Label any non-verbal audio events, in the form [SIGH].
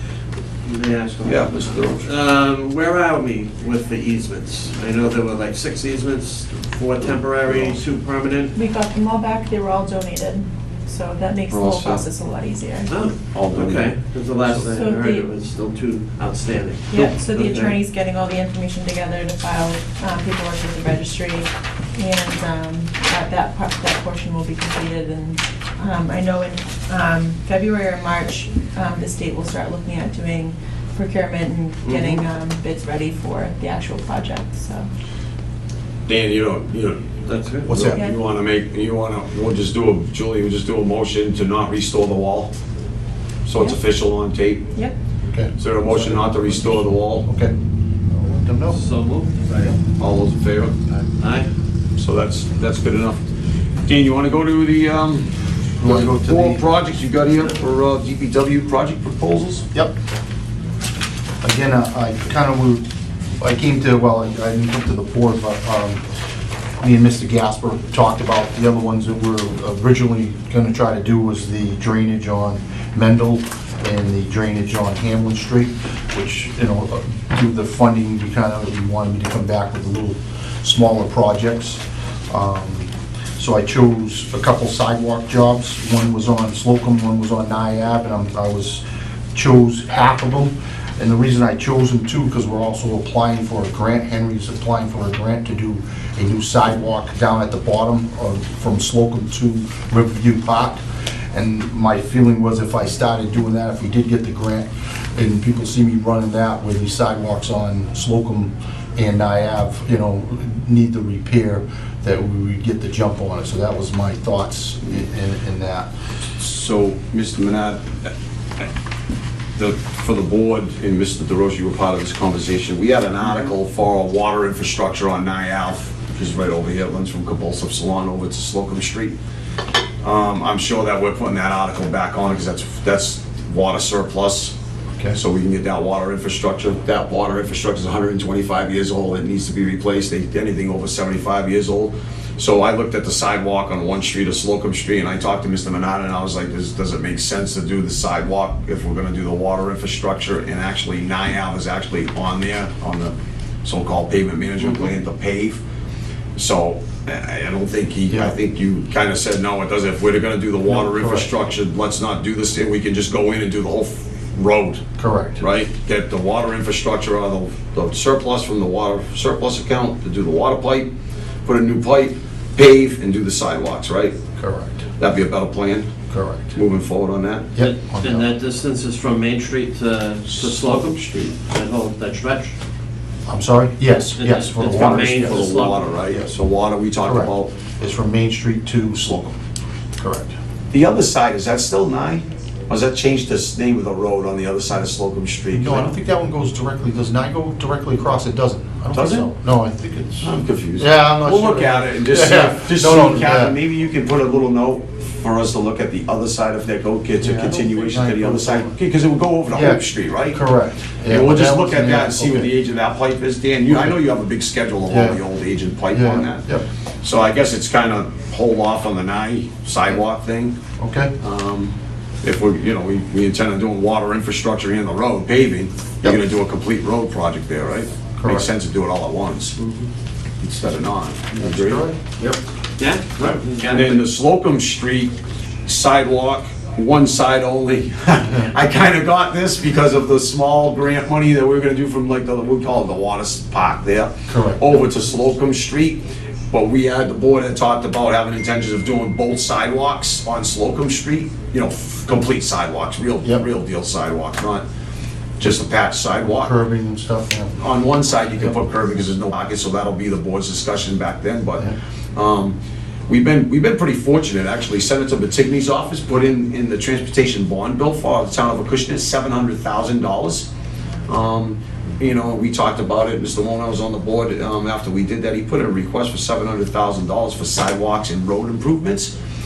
Yeah, so- Yeah, let's do it. Um, where are we with the easements? I know there were like six easements, four temporary, two permanent. We got them all back, they were all donated, so that makes the We're all whole set. process a lot easier. Oh, All done. okay, because the last I So heard it the- was still two outstanding. Yeah, so the Okay. attorney's getting all the information together to file uh, paperwork with the registry, and um, that, that part, that portion will be completed, and um, I know in um, February or March, um, the state will start looking at doing procurement and getting Mhm. um, bids ready for the actual project, so. Dan, you don't, you don't, That's good. what's that, Yeah. you wanna make, you wanna, we'll just do a, Julie, we'll just do a motion to not restore the wall? So it's Yeah. official on tape, Yep, Okay, is there a motion not to restore the wall? okay. I'll Let them know. So moved. All those in favor? Aye. So that's, that's good enough. Dan, you want to go to the, um, You wanna go to four the- projects you got here for uh, DPW project proposals? Yep. Again, uh, I kind of, moved- I came to, well, I I didn't come to the board, but um, me and Mr. Gasper talked about the other ones that we're originally going to try to do was the drainage on Mendel and the drainage on Hamlin Street, which, you know, uh, through the funding, we kind of, we wanted me to come back with a little smaller projects. Um, So I chose a couple sidewalk jobs. One was on Slocum, one was on Niab, and I'm- I was, chose half of them. And the reason I chose them too, because we're also applying for a grant, Henry's applying for a grant to do a new sidewalk down at the bottom of, from Slocum to Riverview Park. And my feeling was if I started doing that, if we did get the grant, and people see me running that with these sidewalks on Slocum and I have, you know, need the repair, that we would get the jump on it. So that was my thoughts in, in- in that. So, Mr. Manat, the, for the board and Mr. DeRoche, you were part of this conversation. We had an article for our water infrastructure on Nialf, which is right over here, It runs from Convulsive Salon over to Slocum Street. Um, I'm sure that we're putting that article back on because that's, that's water surplus. Okay. So we can get that water infrastructure. That water infrastructure is 125 years old. It needs to be replaced. They- Anything over 75 years old. So I looked at the sidewalk on one street of Slocum Street and I talked to Mr. Manada and I was like, does, does it make sense to do the sidewalk if we're gonna do the water infrastructure? And actually, NIAF is actually on there, on the so-called pavement management plan to pave. So I I don't think he, I Yeah. think you kind of said, no, it doesn't. If we're gonna do the water correct. infrastructure, let's not do this, and we can just go in and do the whole f- road, Correct. right? Get the water infrastructure out of the the surplus from the water surplus account to do the water pipe, put a new pipe, pave, and do the sidewalks, right? Correct, That'd be a better plan, correct. moving forward on that. Yep. And that distance is from Main Street to to Slocum Street, that whole, that stretch? I'm sorry? Yes, It- yes, for it's the from water. Main For yes. the water, right? So water, we talked Correct. about. It's from Main Street to Slocum. Correct. The other side, is that still nine? Or has that changed the name of the road on the other side of Slocum Street? No, I don't think that one goes directly, does not go directly across, it doesn't. I don't think Does it? so. No, I think it's, I'm confused. Yeah, I'm not We'll look sure. at it and just see, Yeah. just No, no, see, Captain, yeah. maybe you can put a little note for us to look at the other side of that go It's Yeah, I a don't think continuation to nine the other goes side, over. because it would go over to Yeah. Hope Street, right? correct. Yeah, And we'll but just look one's at in that and see what the okay. age of that pipe is, Dan, you, I Okay. know you have a big schedule of all Yeah. the old agent pipe Yeah, on that. yep. So I guess it's kind of hold off on the nine sidewalk thing. Okay, Um, If we, you know, we we intend on doing water infrastructure and the road paving, you're Yep. gonna do a complete road project there, right? Correct. Mm-hmm. Makes sense to do it all at once, instead of not. that's Agree? correct. Yep. Yeah? Right. And then the Slocum Street sidewalk, one side only. [LAUGHS] I kind of got this because of the small grant money that we we're gonna do from like the, we call it the water s- park there. Correct. Over to Slocum Street, but we had, the board had talked about having intentions of doing both sidewalks on Slocum Street. You know, f- complete sidewalks, real, Yep. real deal sidewalks, not just a patch sidewalk Curbing and stuff, yeah. on one side, you can put curbing because there's no pocket, so that'll be the board's discussion back then, but, um, we've been, we've been pretty fortunate, actually. Senator Batigny's office put in, in the transportation bond bill for the town of Acushnet, seven hundred thousand dollars. Um, you know, we talked about it, Mr. Wona was on the board, um, after we did that, he put in a request for seven hundred thousand dollars for sidewalks and road improvements.